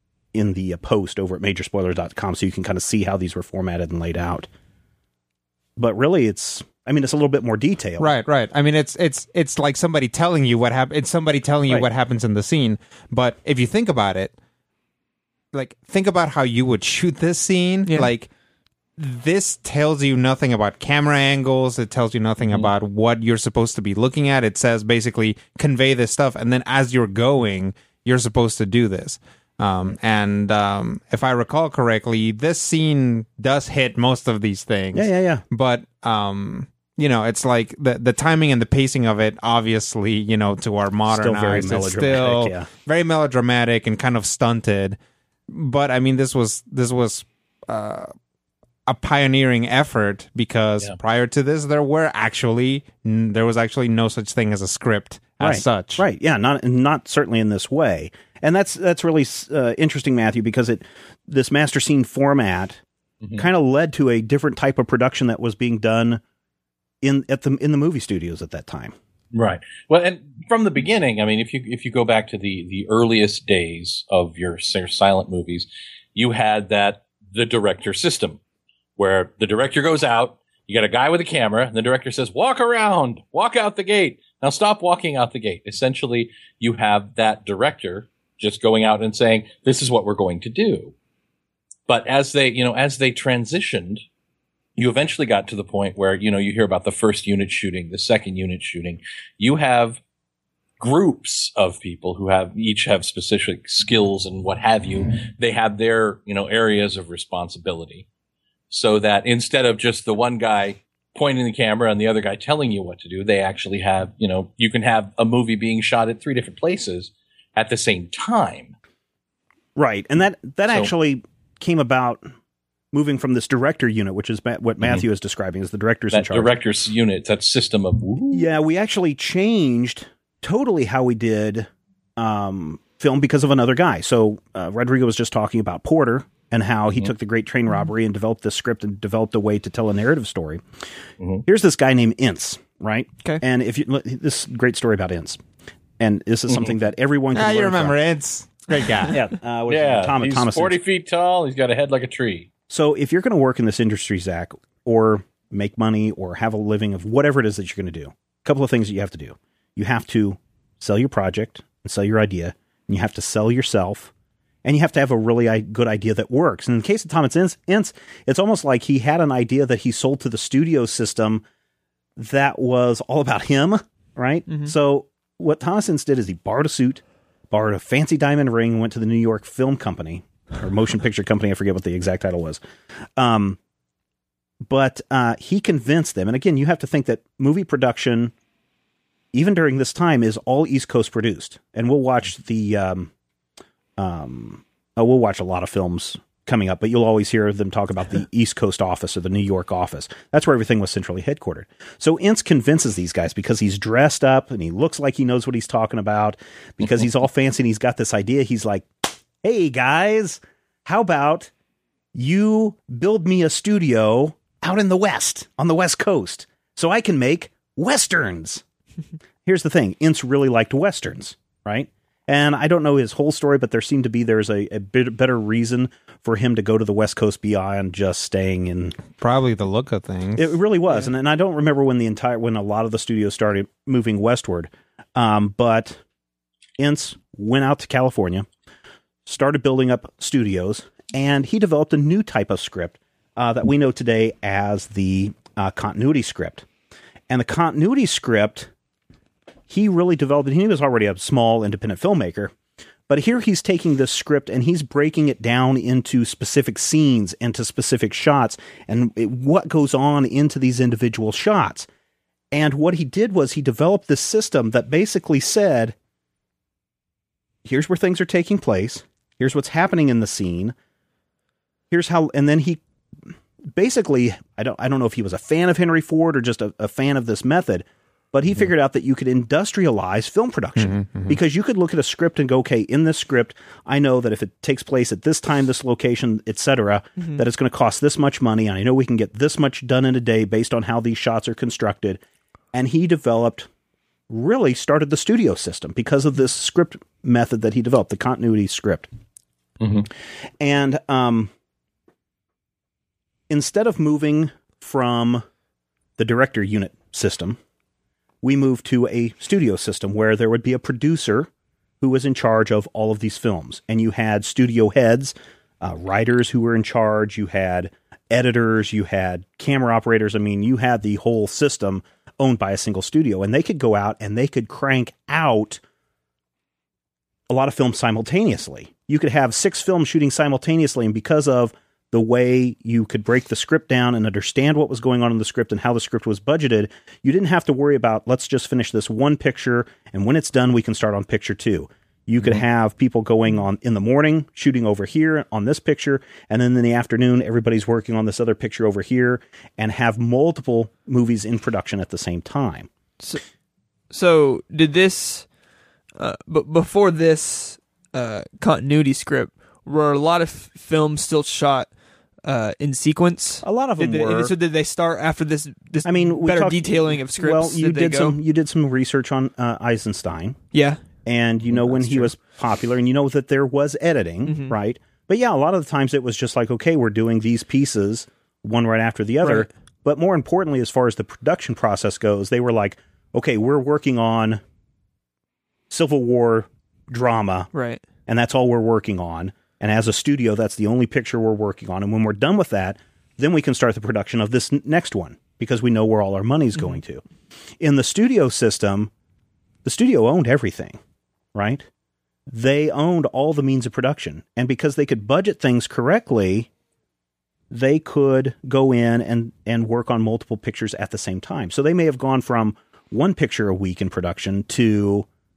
in the uh, post over at majorspoilers.com so you can kind of see how these were formatted and laid out. But really it's I mean it's a little bit more detailed. Right, right. I mean, it's it's it's like somebody telling you what happened. It's somebody telling you Right. what happens in the scene. But if you think about it, like think about how you would shoot this scene. Yeah. Like this tells you nothing about camera angles. It tells you nothing about what you're supposed to be looking at. It says basically convey this stuff, and then as you're going, you're supposed to do this. Um, and um, if I recall correctly, this scene does hit most of these things Yeah, yeah, yeah. but um you know it's like the the timing and the pacing of it obviously you know to our modern Still very eyes it's melodramatic, still yeah. very melodramatic and kind of stunted but i mean this was this was uh a pioneering effort because Yeah. prior to this there were actually n- there was actually no such thing as a script as right. such Right. Yeah. Not not certainly in this way. And that's that's really uh, interesting, Matthew, because it this master scene format kind of led to a different type of production that was being done in at the in the movie studios at that time. Right. Well, and from the beginning, I mean, if you if you go back to the the earliest days of your s- silent movies, you had that the director system, where the director goes out, you got a guy with a camera, and the director says, "Walk around, walk out the gate." Now stop walking out the gate. Essentially, you have that director just going out and saying, "This is what we're going to do." But as they, you know, as they transitioned you eventually got to the point where you know you hear about the first unit shooting the second unit shooting you have groups of people who have each have specific skills and what have you they have their you know areas of responsibility so that instead of just the one guy pointing the camera and the other guy telling you what to do they actually have you know you can have a movie being shot at three different places at the same time Right. And that that So- actually came about moving from this director unit, which is what Matthew is describing as the directors in charge. director's unit that system of Yeah, we actually changed totally how we did um, film because of another guy. So uh, Rodrigo was just talking about Porter and how he took the Great Train Robbery and developed this script and developed a way to tell a narrative story. Here's this guy named Ince, right? Okay. And if you look, this great story about Ince, and this is something that everyone can ah, you remember from. it's great guy Yeah, uh, what is it? yeah Thomas, he's Thomas 40 Ince. feet tall he's got a head like a tree So if you're going to work in this industry, Zach, or make money or have a living of whatever it is that you're going to do, a couple of things that you have to do. You have to sell your project and sell your idea, and you have to sell yourself, and you have to have a really good idea that works. And in the case of Thomas Ince, it's almost like he had an idea that he sold to the studio system that was all about him, right? So what Thomas Ince did is he borrowed a suit, borrowed a fancy diamond ring, went to the New York Film Company or Motion Picture Company. I forget what the exact title was. Um, but uh, he convinced them, and again, you have to think that movie production, even during this time, is all East Coast produced. And we'll watch the, um, um, oh, we'll watch a lot of films coming up, but you'll always hear them talk about the East Coast office or the New York office. That's where everything was centrally headquartered. So Ince convinces these guys because he's dressed up and he looks like he knows what he's talking about because he's all fancy and he's got this idea. He's like, hey guys, how about you build me a studio out in the West, on the West Coast, so I can make Westerns? Here's the thing Ince really liked Westerns, right? And I don't know his whole story, but there seemed to be there's a, a bit better reason for him to go to the West Coast beyond just staying in probably the look of things it really was, and, and I don't remember when the entire when a lot of the studios started moving westward. Um, but Ince went out to California, started building up studios, and he developed a new type of script uh, that we know today as the uh, continuity script. And the continuity script, he really developed. It. He was already a small independent filmmaker, but here he's taking this script and he's breaking it down into specific scenes into specific shots and it, what goes on into these individual shots. And what he did was he developed this system that basically said, here's where things are taking place, here's what's happening in the scene, here's how, and then he basically, I don't, I don't know if he was a fan of Henry Ford or just a, a fan of this method, but he mm-hmm. figured out that you could industrialize film production mm-hmm, mm-hmm. because you could look at a script and go, okay, in this script, I know that if it takes place at this time, this location, etc., that it's going to cost this much money, and I know we can get this much done in a day based on how these shots are constructed. And he developed really started the studio system because of this script method that he developed, the continuity script. And um, instead of moving from the director unit system, we moved to a studio system where there would be a producer who was in charge of all of these films. And you had studio heads, uh, writers who were in charge, you had editors, you had camera operators. I mean, you had the whole system owned by a single studio, and they could go out and they could crank out a lot of films simultaneously. You could have six films shooting simultaneously, and because of the way you could break the script down and understand what was going on in the script and how the script was budgeted, you didn't have to worry about let's just finish this one picture and when it's done we can start on picture 2. You could have people going on in the morning shooting over here on this picture and then in the afternoon everybody's working on this other picture over here and have multiple movies in production at the same time. So did this, uh, but before this uh, continuity script, were a lot of f- films still shot uh, in sequence? A lot of them Did they, were. So did they start after this? This I mean, we better talked- detailing of scripts. Well, you did, did some you did some research on uh, Eisenstein. Yeah. and you know when he was popular and you know that there was editing right but yeah a lot of the times it was just like okay we're doing these pieces one right after the other Right. but more importantly as far as the production process goes they were like okay we're working on civil war drama Right. and that's all we're working on and as a studio that's the only picture we're working on. And when we're done with that then we can start the production of this n- next one because we know where all our money's mm-hmm. going to. In the studio system the studio owned everything right? They owned all the means of production. And because they could budget things correctly they could go in and and work on multiple pictures at the same time. So they may have gone from one picture a week in production to